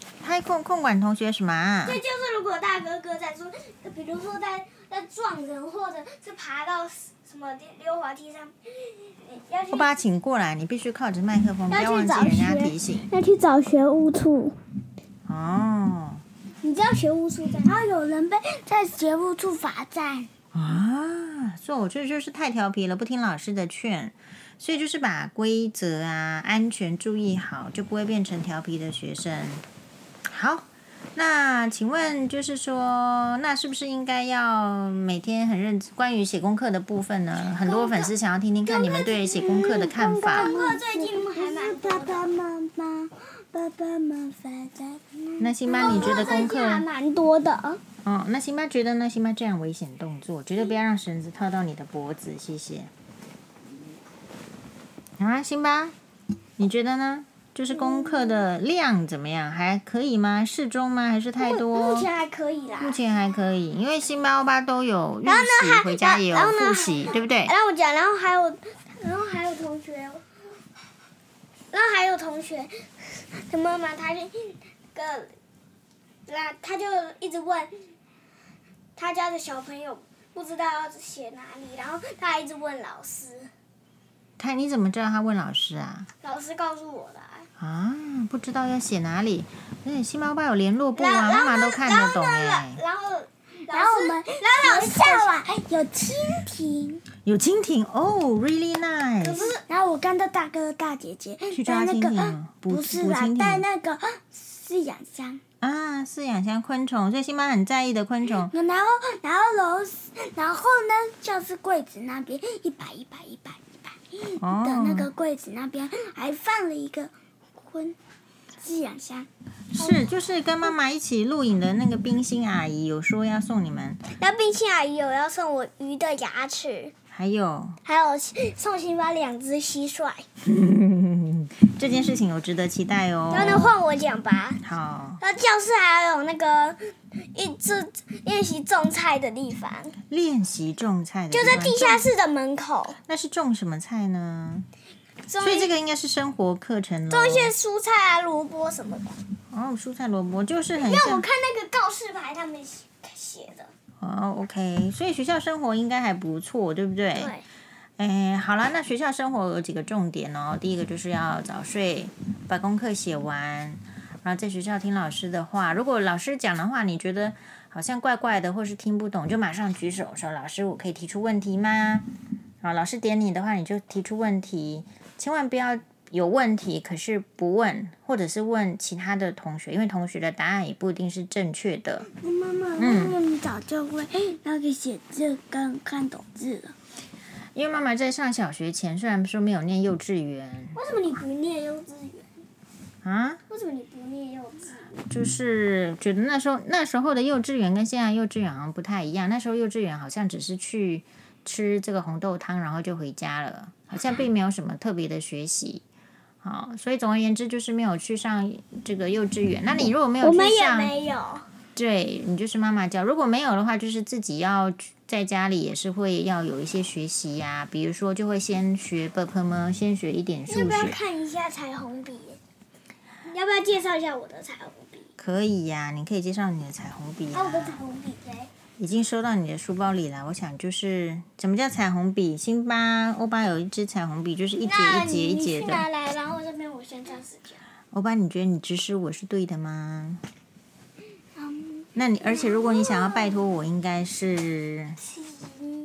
他控控管同学什么啊对，？就是如果大哥哥在说，比如说在在撞人，或者是爬到什么溜溜滑梯上，要去我把他请过来，你必须靠着麦克风，不要去要忘找记人家学提醒。要去找学务处。哦你知道学务处在哪？然后有人被在学务处罚站，啊，所以我这就是太调皮了，不听老师的劝，所以就是把规则啊、安全注意好，就不会变成调皮的学生。好，那请问就是说，那是不是应该要每天很认关于写功课的部分呢？很多粉丝想要听听看你们对写功课的看法。功课最近还蛮多爸的。爸妈妈，爸爸妈妈在那辛巴，你觉得功最近还课？蛮多的。哦，那辛巴觉得呢？辛巴这样危险动作，绝对不要让绳子套到你的脖子，谢谢。啊，辛巴，你觉得呢？就是功课的量怎么样？还可以吗？适中吗？还是太多目？前还可以啦。目前还可以，因为辛巴欧巴都有预习，回家也有然后呢呃复习，对不对？然后哎我讲，然后还有，然后还有同学，哦然后还有同学，他妈妈她就个，那她就一直问，她家的小朋友不知道要写哪里，然后她还一直问老师，他你怎么知道他问老师啊？老师告诉我的啊。啊，不知道要写哪里？那辛巴欧巴有联络簿然啊，后妈妈都看得懂哎、然后，然后我们然后老师下晚有蜻蜓，有蜻蜓哦，really nice。可是然后我看到大哥大姐姐去带抓那蜻蜓个呃啊，捕不是捕啦蜻，带蜓那个呃饲养箱。啊，饲养箱昆虫，所以辛巴很在意的昆虫。然后，然后楼，然后呢，教室柜子那边一百一百一百一百哦的那个柜子那边还放了一个昆寄养箱，是，就是跟妈妈一起录影的那个冰心阿姨有说要送你们，那冰心啊阿姨有要送我鱼的牙齿，还有还有送辛巴两只蟋蟀。这件事情有值得期待哦。然后呢，换我讲吧。好，然后教室还有那个一这练习种菜的地方，练习种菜的地就方，在地下室的门口那是种什么菜呢？种所以这一个应该是生活课程咯种一些蔬菜啊、萝卜什么的。哦，蔬菜萝卜就是很让我像看那个告示牌，他们写写的。哦，OK，所以学校生活应该还不错，对不对？对，哎，好啦，那学校生活有几个重点哦。第一个就是要早睡，把功课写完，然后在学校听老师的话。如果老师讲的话，你觉得好像怪怪的，或是听不懂，就马上举手说：“老师，我可以提出问题吗？”啊，老师点你的话，你就提出问题，千万不要有问题，可是不问，或者是问其他的同学，因为同学的答案也不一定是正确的。那妈妈，嗯那你早就会那个写字跟看懂字了。因为妈妈在上小学前，虽然说没有念幼稚园为什么你不念幼稚园？啊。为什么你不念幼稚园？就是觉得那时候那时候的幼稚园跟现在幼稚园好像不太一样，那时候幼稚园好像只是去吃这个红豆汤，然后就回家了，好像并没有什么特别的学习。好，所以总而言之就是没有去上这个幼稚园。那你如果没有我去们也上，没有。对你就是妈妈教。如果没有的话，就是自己要去在家里也是会要有一些学习呀、比如说就会先学 b p m，先学一点数要不要学。看一下彩虹笔？你要不要介绍一下我的彩虹笔？可以呀、你可以介绍你的彩虹笔、啊，啊。我的彩虹笔嘞？已经收到你的书包里了。我想就是什么叫彩虹笔？辛巴欧巴有一支彩虹笔，就是一节那一节你一你节去的。拿来，然后这边我先暂时讲。欧巴，你觉得你指使我是对的吗？嗯，那你而且如果你想要拜托我，应该是请。